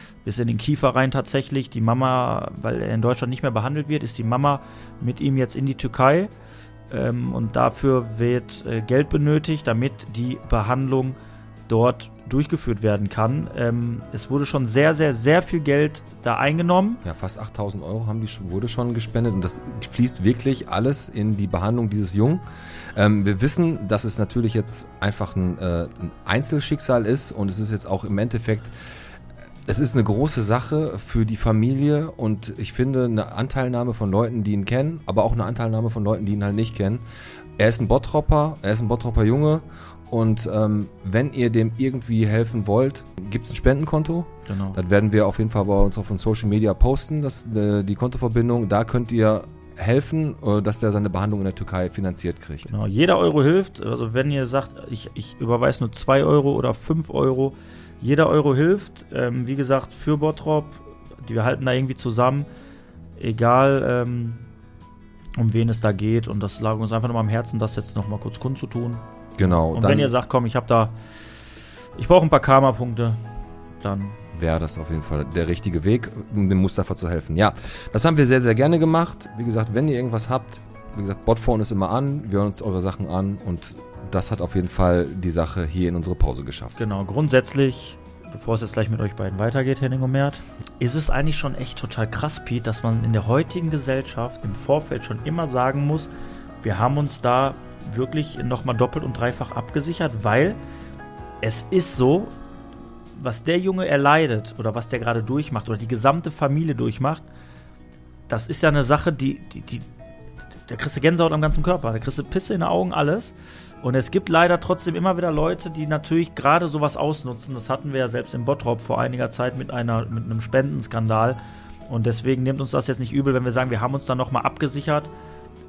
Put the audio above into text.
bis in den Kiefer rein tatsächlich. Die Mama, weil er in Deutschland nicht mehr behandelt wird, ist die Mama mit ihm jetzt in die Türkei ähm, und dafür wird äh, Geld benötigt, damit die Behandlung dort durchgeführt werden kann. Ähm, es wurde schon sehr, sehr, sehr viel Geld da eingenommen. Ja, fast 8000 Euro haben die, schon- wurde schon gespendet und das fließt wirklich alles in die Behandlung dieses Jungen. Ähm, wir wissen, dass es natürlich jetzt einfach ein, äh, ein Einzelschicksal ist und es ist jetzt auch im Endeffekt, es ist eine große Sache für die Familie und ich finde eine Anteilnahme von Leuten, die ihn kennen, aber auch eine Anteilnahme von Leuten, die ihn halt nicht kennen. Er ist ein Bottropper, er ist ein Bottropper Junge und ähm, wenn ihr dem irgendwie helfen wollt, gibt es ein Spendenkonto. Genau. Das werden wir auf jeden Fall bei uns auf den Social Media posten, das, äh, die Kontoverbindung. Da könnt ihr helfen, äh, dass der seine Behandlung in der Türkei finanziert kriegt. Genau, jeder Euro hilft. Also wenn ihr sagt, ich, ich überweise nur 2 Euro oder 5 Euro, jeder Euro hilft. Ähm, wie gesagt, für Bottrop, die, wir halten da irgendwie zusammen, egal ähm, um wen es da geht. Und das lag uns einfach nochmal am Herzen, das jetzt nochmal kurz kundzutun. Genau, Und dann wenn ihr sagt, komm, ich habe da, ich brauche ein paar Karma-Punkte, dann wäre das auf jeden Fall der richtige Weg, um dem Mustafa zu helfen. Ja, das haben wir sehr, sehr gerne gemacht. Wie gesagt, wenn ihr irgendwas habt, wie gesagt, Botphone ist immer an, wir hören uns eure Sachen an und das hat auf jeden Fall die Sache hier in unsere Pause geschafft. Genau, grundsätzlich, bevor es jetzt gleich mit euch beiden weitergeht, Henning und Mert, ist es eigentlich schon echt total krass, Pete, dass man in der heutigen Gesellschaft im Vorfeld schon immer sagen muss, wir haben uns da wirklich nochmal doppelt und dreifach abgesichert, weil es ist so, was der Junge erleidet oder was der gerade durchmacht oder die gesamte Familie durchmacht, das ist ja eine Sache, die, die, die da kriegst du Gänsehaut am ganzen Körper, da kriegst du Pisse in den Augen, alles. Und es gibt leider trotzdem immer wieder Leute, die natürlich gerade sowas ausnutzen. Das hatten wir ja selbst in Bottrop vor einiger Zeit mit, einer, mit einem Spendenskandal. Und deswegen nimmt uns das jetzt nicht übel, wenn wir sagen, wir haben uns da nochmal abgesichert.